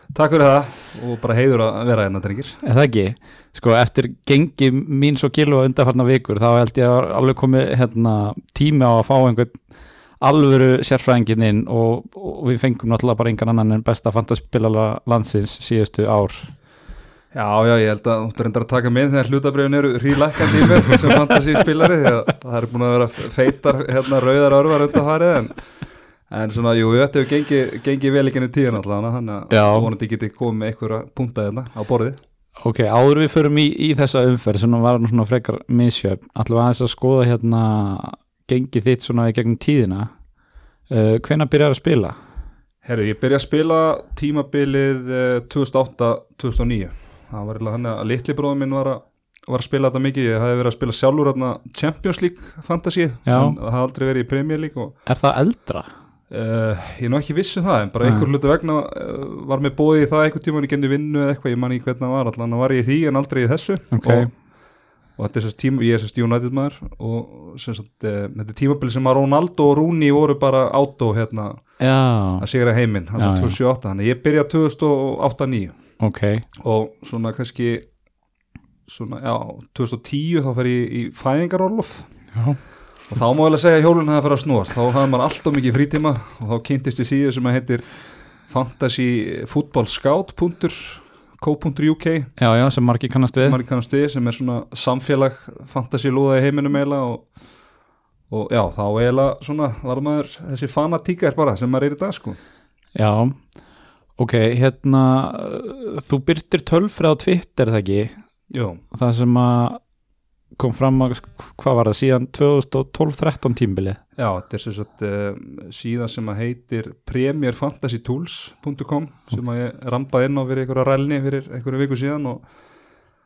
Takk fyrir það og bara heiður að vera hérna drengir. Er það ekki? Sko, eftir gengi mín svo Gilvi að undarfarna vikur, þá held ég að alveg komið hérna, tími á að fá einhvern alvöru sérfræðingin inn og, og við fengum náttúrulega bara einhvern annan en besta fantaspilala landsins síðustu ár. Já, já, ég held að þú reyndar að taka með þegar hlutabriðin eru hrílækandi í mér sem fantasíspilari því að það er búin að vera feitar hérna rauðar örvar undan farið en, en svona, jú, þetta hefur gengið gengi vel ekki ennum tíðan allavega þannig að vonandi geti komið með einhverja punta hérna á borðið. Ok, áður við förum í, í þessa umferð sem var svona frekar misjöfn, allavega aðeins að skoða hérna gengið þitt svona í gegnum tíðina uh, hvenna byrjar að spila? Herru, ég byrja að spila tímabilið uh, 2008-2009 það var eiginlega hann að litli bróðum minn var að, var að spila þetta mikið, ég hafi verið að spila sjálfur hérna, Champions League fantasy en það hafi aldrei verið í Premier League og, Er það eldra? Uh, ég er nú ekki vissu um það en bara einhver hlutu vegna uh, var með bóðið í það einhver tíma en ég genni vinnu eða eitthvað, ég man ekki hvernig það var allan var ég í því en aldrei í þessu okay. og, og þetta er sérst tíma, ég er sérst United maður og sérst, uh, þetta er tímabili sem að Ronaldo og Rooney voru bara átó hérna Já. Að sigra heiminn, hann er 2008 þannig ég byrja 2008-2009 okay. og svona kannski svona, já, 2010 þá fer ég í fæðingarorlof. Og þá má ég alveg segja hjólun það fyrir að snúast, þá hafði maður alltaf mikið frítíma og þá kynntist ég síðu sem að heitir fantasyfútbólskátt.co.uk Já, já, sem margir kannast við. Sem margir kannast við, sem er svona samfélag fantasylúða í heiminum eiginlega og, og já, þá eiginlega svona var maður þessi fanatíkar bara sem maður er í dag sko Já, ok, hérna þú byrtir tölfrið á Twitter, það ekki? Jó Það sem að kom fram að, hvað var það, síðan 2012-13 tímbili? Já, þetta er sagt uh, síðan sem að heitir premierfantasytools.com sem að ég rampaði inn á fyrir einhverja rælni fyrir einhverju viku síðan og